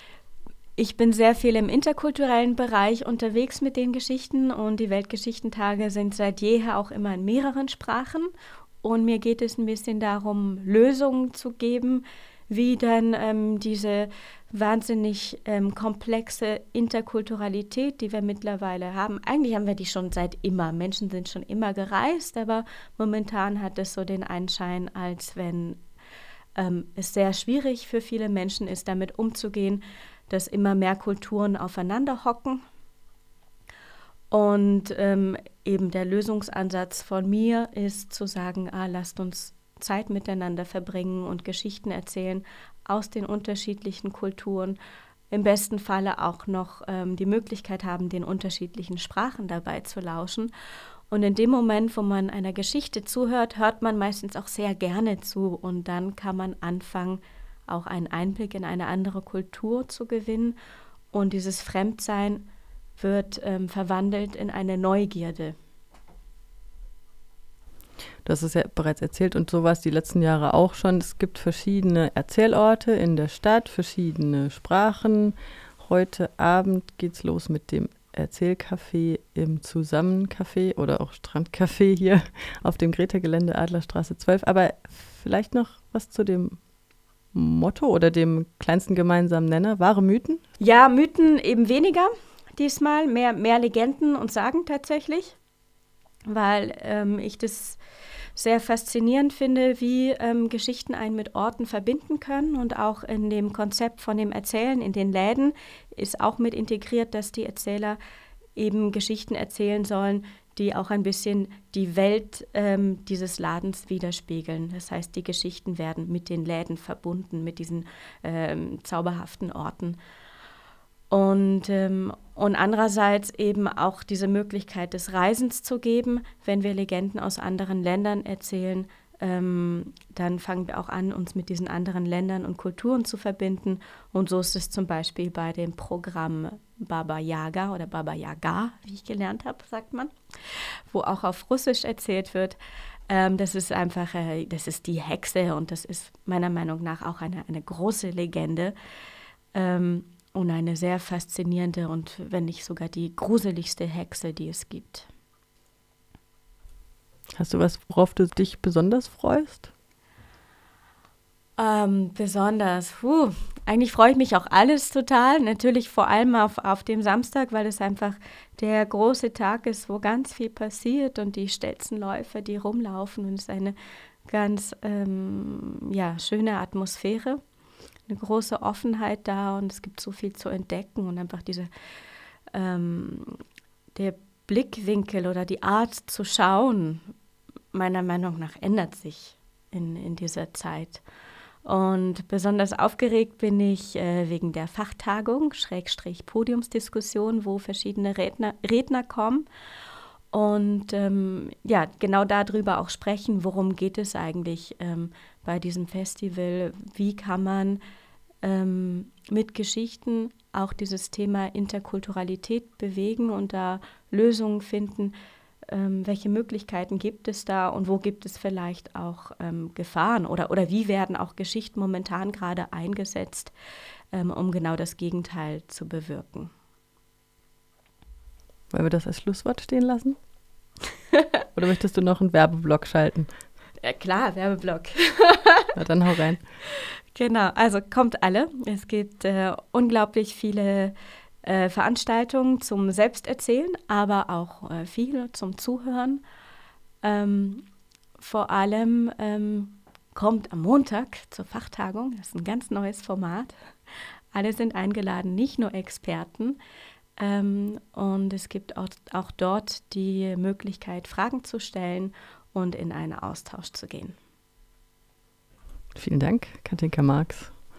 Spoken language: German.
ich bin sehr viel im interkulturellen Bereich unterwegs mit den Geschichten und die Weltgeschichtentage sind seit jeher auch immer in mehreren Sprachen. Und mir geht es ein bisschen darum, Lösungen zu geben, wie dann ähm, diese wahnsinnig ähm, komplexe Interkulturalität, die wir mittlerweile haben. Eigentlich haben wir die schon seit immer. Menschen sind schon immer gereist, aber momentan hat es so den Einschein, als wenn ähm, es sehr schwierig für viele Menschen ist, damit umzugehen, dass immer mehr Kulturen aufeinander hocken. Und ähm, eben der Lösungsansatz von mir ist zu sagen, ah, lasst uns Zeit miteinander verbringen und Geschichten erzählen aus den unterschiedlichen Kulturen. Im besten Falle auch noch ähm, die Möglichkeit haben, den unterschiedlichen Sprachen dabei zu lauschen. Und in dem Moment, wo man einer Geschichte zuhört, hört man meistens auch sehr gerne zu. Und dann kann man anfangen, auch einen Einblick in eine andere Kultur zu gewinnen. Und dieses Fremdsein wird ähm, verwandelt in eine Neugierde. Hast es ja bereits erzählt und so war es die letzten Jahre auch schon. Es gibt verschiedene Erzählorte in der Stadt, verschiedene Sprachen. Heute Abend geht es los mit dem Erzählcafé im Zusammencafé oder auch Strandcafé hier auf dem Greta-Gelände Adlerstraße 12. Aber vielleicht noch was zu dem Motto oder dem kleinsten gemeinsamen Nenner? Wahre Mythen? Ja, Mythen eben weniger diesmal, mehr, mehr Legenden und Sagen tatsächlich, weil ähm, ich das sehr faszinierend finde, wie ähm, Geschichten einen mit Orten verbinden können und auch in dem Konzept von dem Erzählen in den Läden ist auch mit integriert, dass die Erzähler eben Geschichten erzählen sollen, die auch ein bisschen die Welt ähm, dieses Ladens widerspiegeln. Das heißt, die Geschichten werden mit den Läden verbunden, mit diesen ähm, zauberhaften Orten. Und, ähm, und andererseits eben auch diese Möglichkeit des Reisens zu geben, wenn wir Legenden aus anderen Ländern erzählen, ähm, dann fangen wir auch an, uns mit diesen anderen Ländern und Kulturen zu verbinden. Und so ist es zum Beispiel bei dem Programm Baba Yaga oder Baba Yaga, wie ich gelernt habe, sagt man, wo auch auf Russisch erzählt wird. Ähm, das ist einfach, äh, das ist die Hexe und das ist meiner Meinung nach auch eine, eine große Legende. Ähm, und eine sehr faszinierende und wenn nicht sogar die gruseligste Hexe, die es gibt. Hast du was, worauf du dich besonders freust? Ähm, besonders, puh. eigentlich freue ich mich auch alles total. Natürlich vor allem auf, auf dem Samstag, weil es einfach der große Tag ist, wo ganz viel passiert und die Stelzenläufer, die rumlaufen und es ist eine ganz ähm, ja, schöne Atmosphäre, eine große Offenheit da und es gibt so viel zu entdecken und einfach diese ähm, der Blickwinkel oder die Art zu schauen, meiner Meinung nach, ändert sich in, in dieser Zeit. Und besonders aufgeregt bin ich äh, wegen der Fachtagung, Schrägstrich Podiumsdiskussion, wo verschiedene Redner, Redner kommen und ähm, ja, genau darüber auch sprechen, worum geht es eigentlich ähm, bei diesem Festival, wie kann man ähm, mit Geschichten auch dieses Thema Interkulturalität bewegen und da Lösungen finden, ähm, welche Möglichkeiten gibt es da und wo gibt es vielleicht auch ähm, Gefahren oder, oder wie werden auch Geschichten momentan gerade eingesetzt, ähm, um genau das Gegenteil zu bewirken. Wollen wir das als Schlusswort stehen lassen? oder möchtest du noch einen Werbeblock schalten? Ja, klar, Werbeblock. Na, dann hau rein. Genau, also kommt alle. Es gibt äh, unglaublich viele äh, Veranstaltungen zum Selbsterzählen, aber auch äh, viele zum Zuhören. Ähm, vor allem ähm, kommt am Montag zur Fachtagung, das ist ein ganz neues Format. Alle sind eingeladen, nicht nur Experten. Ähm, und es gibt auch, auch dort die Möglichkeit, Fragen zu stellen und in einen Austausch zu gehen. Vielen Dank, Katinka Marx.